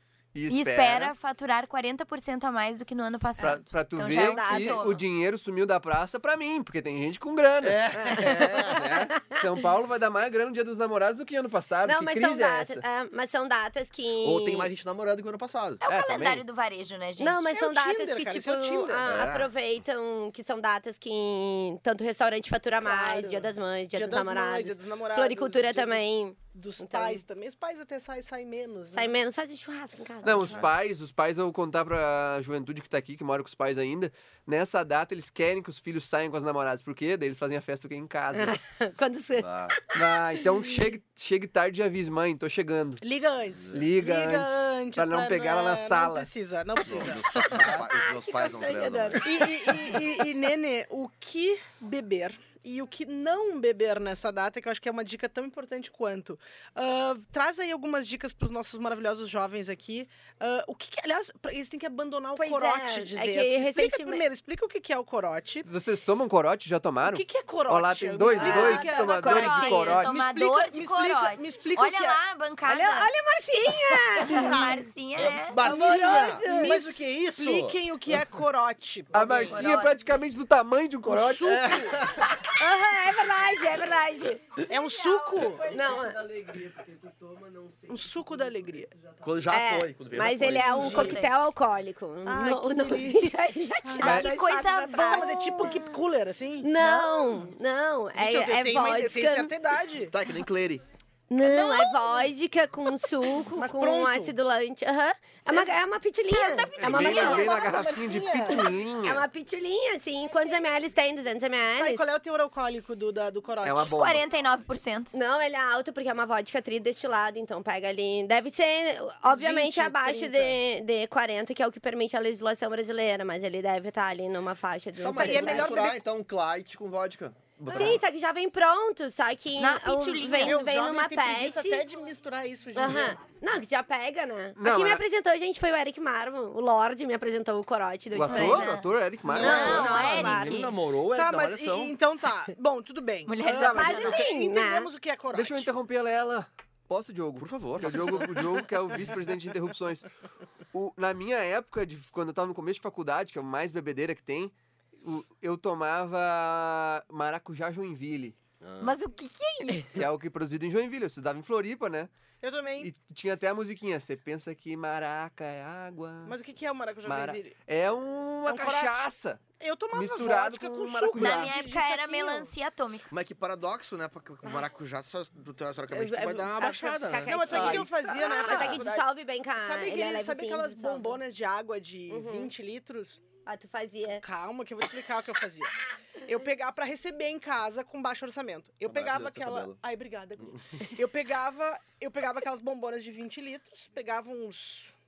E e espera faturar 40% a mais do que no ano Pra, passado. pra tu Então já é ver um que dado. o dinheiro sumiu da praça pra mim, porque tem gente com grana. É, né? São Paulo vai dar mais grana no dia dos namorados do que ano passado. Não, que mas crise são, é datas, essa? é, mas são datas que. é. Ou tem mais gente namorando que o ano passado. É o É, calendário também. do varejo, né, gente? Não, É mas o são datas Tinder, que, cara, isso tipo, é o Tinder. a- É. aproveitam, que são datas que tanto restaurante fatura mais, Claro. dia das mães, dia, dos das namorados. Mães, dia dos namorados. dia Floricultura dos- também. Dos, Então- pais também. Os pais até saem saem menos. né? Sai menos, faz um churrasco em casa. Não, os pais, os pais, eu vou contar pra juventude que tá aqui, que mora com os pais ainda. Nessa data, eles querem que os filhos saiam com as namoradas. Por quê? Daí eles fazem a festa aqui em casa. Quando você... Ah, ah, então chegue, chegue tarde e avise, mãe, tô chegando. Liga antes. Liga antes, pra não pegar ela na não sala. precisa, não meus, precisa. meus pa- os meus pais não transam. constrangedor. né? E, e, e- e- e, Nenê, o que beber e o que não beber nessa data, que eu acho que é uma dica tão importante quanto. Ah, traz aí algumas dicas para os nossos maravilhosos jovens aqui. Ah, o que, que- aliás, pra- eles têm que abandonar o Pois é, corote de é que vez. explica recentemente- primeiro, explica o que que é o corote. Vocês tomam corote? Já O tomaram? que, que é corote? Olá, tem dois- Ah, Me explica dois o que é tomadores de corote. corote. Me explica- Tomador de me explica- corote. Me explica o olha que é. lá, a bancada. Olha, olha a Marcinha! Marcinha, né? Marcinha, Me mas o que é isso? Expliquem o que é corote. A Marcinha é Corote. praticamente do tamanho de um corote. suco. É. Aham, é verdade, é verdade. É um suco. Não, Um suco da alegria. Quando já é, foi. Quando veio, já mas foi. ele é um Gente. coquetel alcoólico. Um Ai, No- que no- delícia. já, já tinha Ai, dois que coisa passos pra boa. trás. Mas é tipo keep cooler, assim? Não, não, é, Gente, eu, eu é tenho, uma, eu tenho vodka. certa idade. Tá, é que nem Clary. Não, é vodka com suco, Mas com pronto. ácido lanti. Aham. É uma, é uma pitulinha. Será que dá É uma pitulinha? vem, pitulinha. vem na garrafinha de Garrafinha. É pitulinha. uma pitulinha, assim. Quantos ml tem? 200 Tá, e ml? qual é o teor alcoólico do, da, do corote? É uma Os bomba. 49%. Não, ele é alto porque é uma vodka tridestilada, então pega ali. Deve ser, obviamente, 20, abaixo 30. de, de 40, que é o que permite a legislação brasileira, mas ele deve estar ali numa faixa de. Tá, uns mas e é é 300. melhor melhor misturar, então, Clyde com vodka. Botar- Sim, só que já vem pronto, só que. Na o- pitulinha. Vem, Meus vem jovens numa têm assim, preguiça pet. até de misturar isso, gente. Tá, Aham. Não, que já pega, né? Não, é. Quem me mas- apresentou, gente, foi o Eric Marmo. O Lorde me apresentou o corote do O X-Men. ator? Não. O ator é Eric Marvel. Não, o ator. não, é Ah, Eric. o menino namorou, era Tá, da mas e- Malhação. então tá. Bom, tudo bem. Mulheres Ah, mas apaixonadas. não tem, entendemos o que é corote. Deixa eu interromper ela. Posso, Diogo? Por favor, O faça Diogo, o Diogo, que é o vice-presidente de interrupções. O- na minha época, de, quando eu tava no começo de faculdade, que é o mais bebedeira que tem, o- eu tomava maracujá Joinville, Mas o que, que é isso? que é o que é produzido em Joinville. Eu estudava em Floripa, né? Eu também. E tinha até a musiquinha. Você pensa que maraca é água. Mas o que que é o maracujá Mara- verde? É uma É um coragem. cachaça. Eu tomava Misturado vodka com com, suco. maracujá. Na Claro. de- minha de época era saquinho. melancia atômica. Mas que paradoxo, né? Porque com maracujá, só, tu- teoricamente, Eu- tu é vai eu- dar uma acho que eu baixada, vou né? ficar Não, mas sabe o que que eu fazia, né? Mas é que dissolve bem cá. Sabe, ele aquele, é sabe levezinho, aquelas dissolve. bombonas de água de Uhum. 20 litros? Ah, tu fazia. Calma, que eu vou te explicar o que eu fazia. Eu pegava pra receber em casa com baixo orçamento. Eu Tá pegava maravilhoso teu aquela. cabelo. Ai, obrigada. guria. Eu pegava, eu pegava aquelas bombonas de 20 litros, pegava uns